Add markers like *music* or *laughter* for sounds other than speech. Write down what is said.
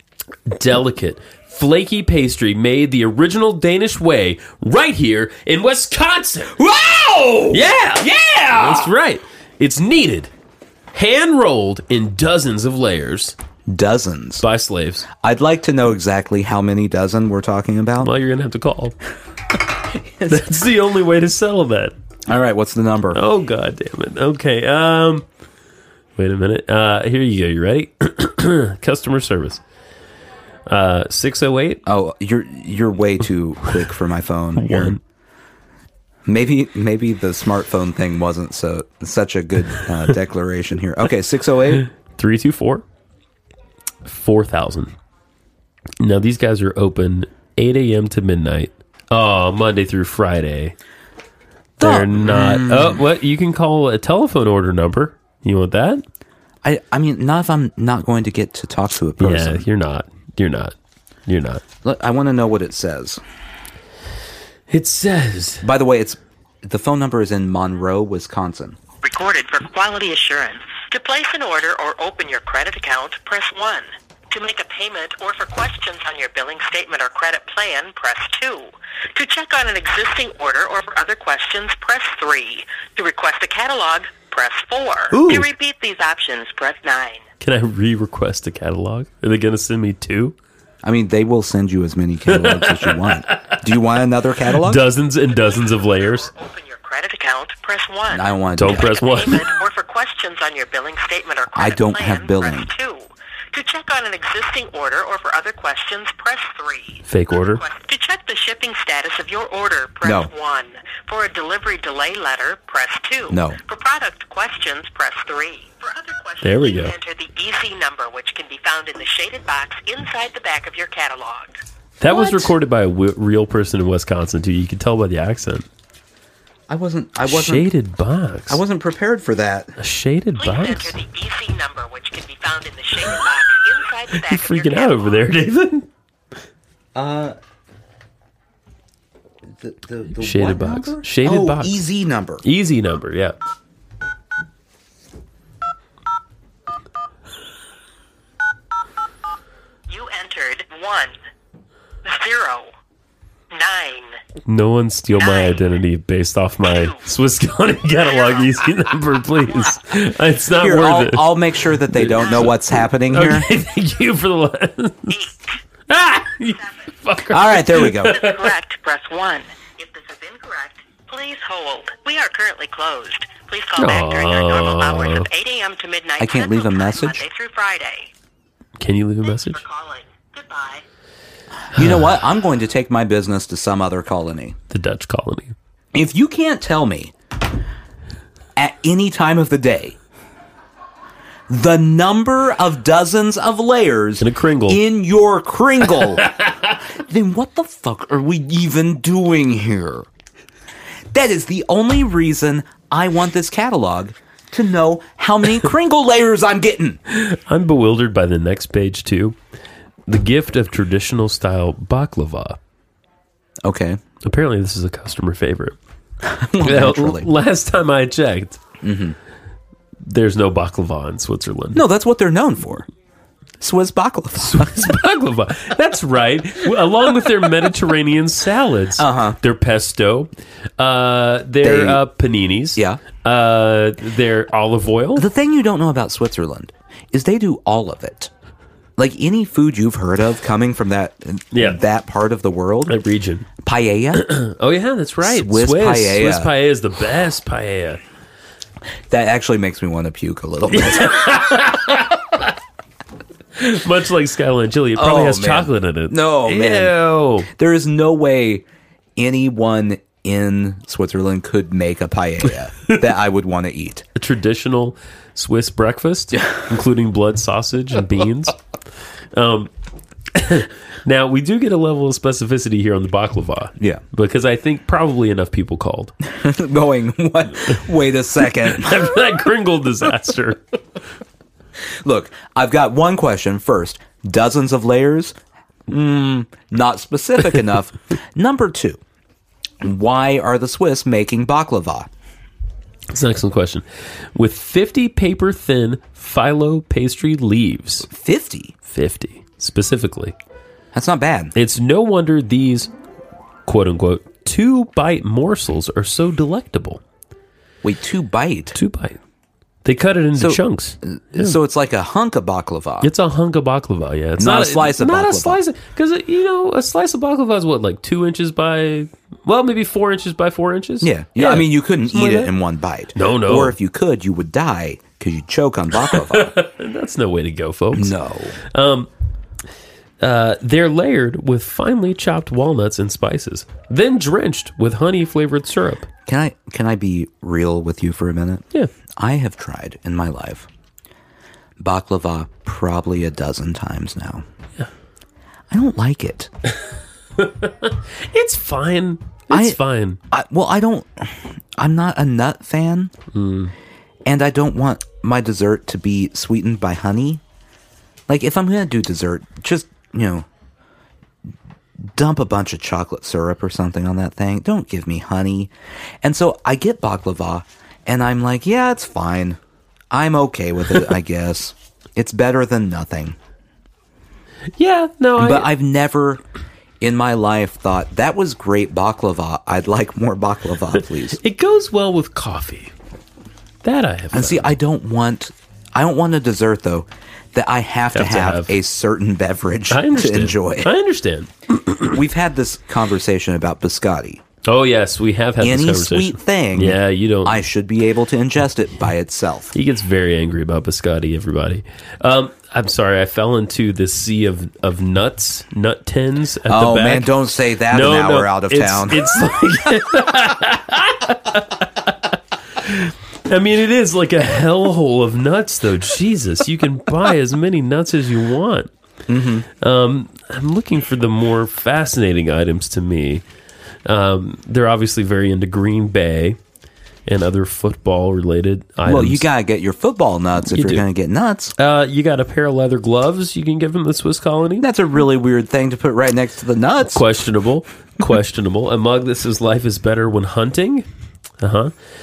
Delicate, flaky pastry made the original Danish way right here in Wisconsin. Wow! Yeah! Yeah! That's right. It's kneaded, hand rolled in dozens of layers Dozens. by slaves. I'd like to know exactly how many dozen we're talking about. Well, you're going to have to call. *laughs* That's the only way to sell that. All right, what's the number? Oh, god damn it. Okay. Um, wait a minute. Uh, here you go. You ready? *clears throat* Customer service. Uh, 608 Oh, you're you're way too quick for my *laughs* phone. You're- Maybe maybe the smartphone thing wasn't so such a good *laughs* uh, declaration here. Okay, six oh eight. 324 4000 now these guys are open 8 a.m to midnight oh monday through friday they're not oh what you can call a telephone order number you want that I I mean, not if I'm not going to get to talk to a person. yeah you're not you're not you're not Look, I want to know what it says. it says By the way, it's the phone number is in Monroe, Wisconsin. recorded for quality assurance. To place an order or open your credit account, press 1. To make a payment or for questions on your billing statement or credit plan, press 2. To check on an existing order or for other questions, press 3. To request a catalog, press 4. Ooh. To repeat these options, press 9. can i re-request a catalog are they gonna send me two I mean, they will send you as many catalogs as you want. Do you want another catalog? dozens and dozens of layers Open your credit account, press 1. I don't want. don't press Make a one payment or for questions on your billing statement or I credit don't plan, have billing. press 2. To check on an existing order or for other questions, press 3. fake order To check the shipping status of your order, press No. 1. For a delivery delay letter, press 2. No. For product questions, press 3. For other questions, There we you go. enter the EZ number, which can be found in the shaded box inside the back of your catalog. that was What? recorded by a w- real person in wisconsin too you can tell by the accent I wasn't. I wasn't. shaded box. I wasn't prepared for that. a shaded Please box. enter the EZ number, which can be found in the shaded box inside the *laughs* back You're of your freaking catalog. out over there, Nathan. The, the, the Shaded what box. number? Shaded oh, box. EZ number. Easy number, yeah. You entered 1, 0, 9, No one steal my Nine. identity based off my Swiss County *laughs* catalog easy number, please. It's not Here, worth I'll, it. *laughs* I'll make sure that they don't know what's happening here. okay, thank you for the last. 8, ah! 7, motherfucker. All right, there we go. correct, press 1. If this is incorrect, please hold. We are currently closed. Please call back during our normal hours of 8 a.m. to midnight. I can't Central leave a Time, message? Monday through Friday. *laughs* Can you leave a Thanks message? for calling. Goodbye. You know what? I'm going to take my business to some other colony. The Dutch colony. If you can't tell me at any time of the day the number of dozens of layers In a Kringle. in your Kringle, *laughs* then what the fuck are we even doing here? That is the only reason I want this catalog to know how *laughs* many Kringle layers I'm getting. I'm bewildered by the next page too. The gift of traditional style baklava. *laughs* Okay. Apparently, this is a customer favorite. Well, Now, naturally. Mm-hmm. l- last time I checked, there's no baklava in Switzerland. No, that's what they're known for. Swiss baklava. It's baklava. That's right. W- Along with their Mediterranean salads, uh-huh. their pesto, uh, their They- uh, paninis, Yeah. uh, their olive oil. The thing you don't know about Switzerland is they do all of it. Like any food you've heard of coming from that Yeah. that part of the world, that region. paella, Oh yeah, that's right. Swiss paella. Swiss paella is the best paella. that actually makes me want to puke a little bit. Much like Skyline Chili, it probably Oh, has man. chocolate in it. No, Ew. man. there is no way anyone in Switzerland could make a paella that I would want to eat. A traditional Swiss breakfast, including blood sausage and beans. Um, *laughs* now we do get a level of specificity here on the baklava. Yeah. because I think probably enough people called *laughs* Going, what? Wait a second. after that Kringle disaster. Look, I've got one question first. Dozens of layers? Mm, not specific *laughs* enough. Number two, why are the Swiss making baklava? It's an excellent question. With fifty paper thin phyllo pastry leaves, 50. fifty specifically. That's not bad. It's no wonder these quote unquote two bite morsels are so delectable. Wait, two bite. Two bite. They cut it into So- chunks. So it's like a hunk of baklava. It's a hunk of baklava, yeah. It's Not a slice of not baklava. a slice because you know a slice of baklava is what like two inches by well maybe four inches by four inches. yeah. yeah. I mean, you couldn't Something eat like it that. in one bite. No, no. Or if you could, you would die because you'd choke on baklava. that's *laughs* no way to go, folks. no. They're layered with finely chopped walnuts and spices, then drenched with honey flavored syrup. Can I can I be real with you for a minute? Yeah, I have tried in my life baklava probably a dozen times now. I don't like it. it's fine. I- It's fine. I, well, I don't. I'm not a nut fan, and I don't want my dessert to be sweetened by honey. Like, if I'm gonna do dessert, just you know, dump a bunch of chocolate syrup or something on that thing. Don't give me honey. And so I get baklava, and I'm like, yeah, it's fine. I'm okay with it, I guess. It's better than nothing. Oh, Yeah, no, I, But I've never in my life thought that was great baklava. I'd like more baklava, please. it goes well with coffee. That I have. And see, I don't want I don't want a dessert though that I have, to, Have to have have. a certain beverage I to understand. *clears throat* enjoy. I understand. We've had this conversation about biscotti. Oh yes, we have had Any this conversation. sweet thing, Yeah, you don't. I should be able to ingest it by itself. he gets very angry about biscotti. Everybody, um, I'm sorry, I fell into this sea of, of nuts, nut tins at Oh the back. man, don't say that an hour out of it's- town. It's *laughs* like. I mean, it is like a hellhole of nuts, though. Jesus, you can buy as many nuts as you want. Mm-hmm. Um, I'm looking for the more fascinating items to me. Um, they're obviously very into Green Bay and other football related items. well, you gotta get your football nuts if You you are do. gonna get nuts. Uh, you got a pair of leather gloves you can give him the Swiss colony. That's a really weird thing to put right next to the nuts. *laughs* Questionable. Questionable. A mug that says life is better when hunting. Uh-huh.